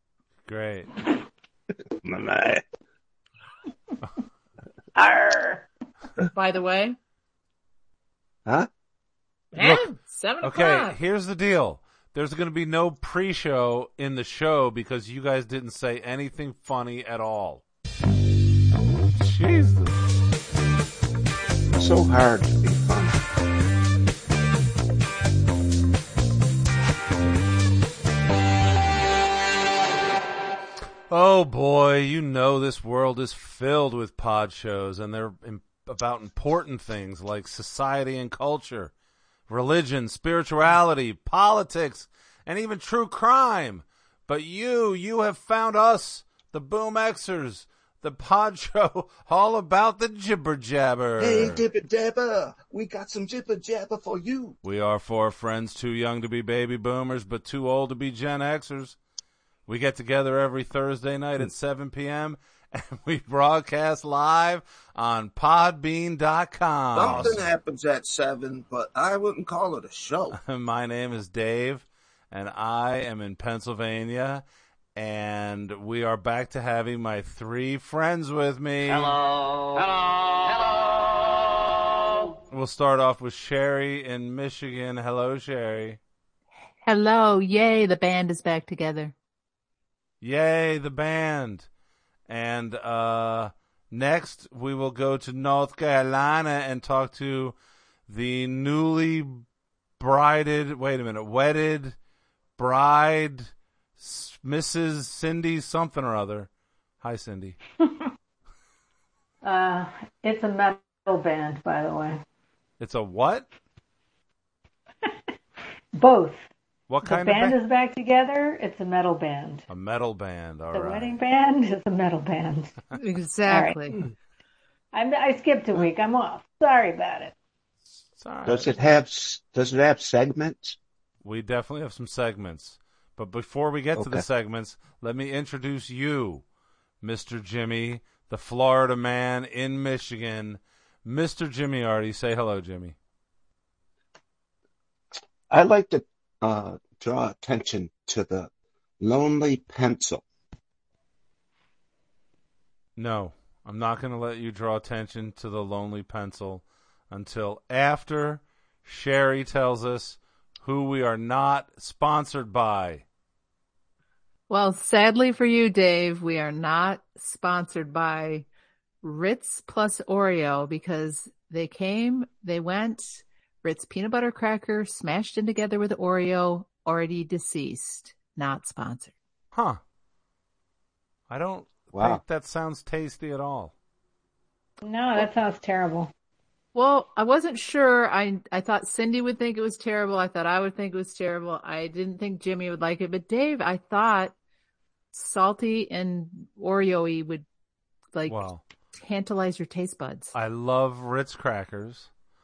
Great. Nah. Arr. By the way. Huh? Yeah, Look, seven Okay, o'clock. here's the deal. There's going to be no pre-show in the show because you guys didn't say anything funny at all. Jesus. So hard to be funny. Oh boy, you know this world is filled with pod shows and they're im- about important things like society and culture, religion, spirituality, politics, and even true crime. But you, you have found us, the Boom Xers, the pod show all about the jibber jabber. Hey, Dibba Dabba, we got some Jibba Jabba for you. We are four friends too young to be baby boomers, but too old to be Gen Xers. We get together every Thursday night at 7 p.m. and we broadcast live on podbean.com. Something happens at seven, but I wouldn't call it a show. My name is Dave and I am in Pennsylvania and we are back to having my three friends with me. Hello. Hello. We'll start off with Sherry in Michigan. Hello, Sherry. Hello, yay, the band is back together. Yay, the band. And uh, next, we will go to North Carolina and talk to the newly brided, wait a minute, wedded bride, s- Mrs. Cindy something or other. Hi, Cindy. Uh, it's a metal band, by the way. It's a what? Both. What The kind band of band? is back together. It's a metal band. a metal band, all the right. wedding band is a metal band. Exactly. I'm, I skipped a week. I'm off. Sorry about it. It's all right. Does it have, s- does it have segments? We definitely have some segments. But before we get to the Okay. segments, let me introduce you, Mr. Jimmy, the Florida man in Michigan. Mr. Jimmy Artie, say hello, Jimmy. I like to uh, draw attention to the lonely pencil. No, I'm not going to let you draw attention to the lonely pencil until after Sherry tells us who we are not sponsored by. Well, sadly for you, Dave, we are not sponsored by Ritz plus Oreo because they came, they went, Ritz peanut butter cracker smashed in together with Oreo, already deceased, not sponsored. Huh. I don't Wow. think that sounds tasty at all. No, that sounds terrible. Well, I wasn't sure. I, I thought Cindy would think it was terrible. I thought I would think it was terrible. I didn't think Jimmy would like it, but Dave, I thought salty and Oreo-y would like Wow. tantalize your taste buds. I love Ritz crackers.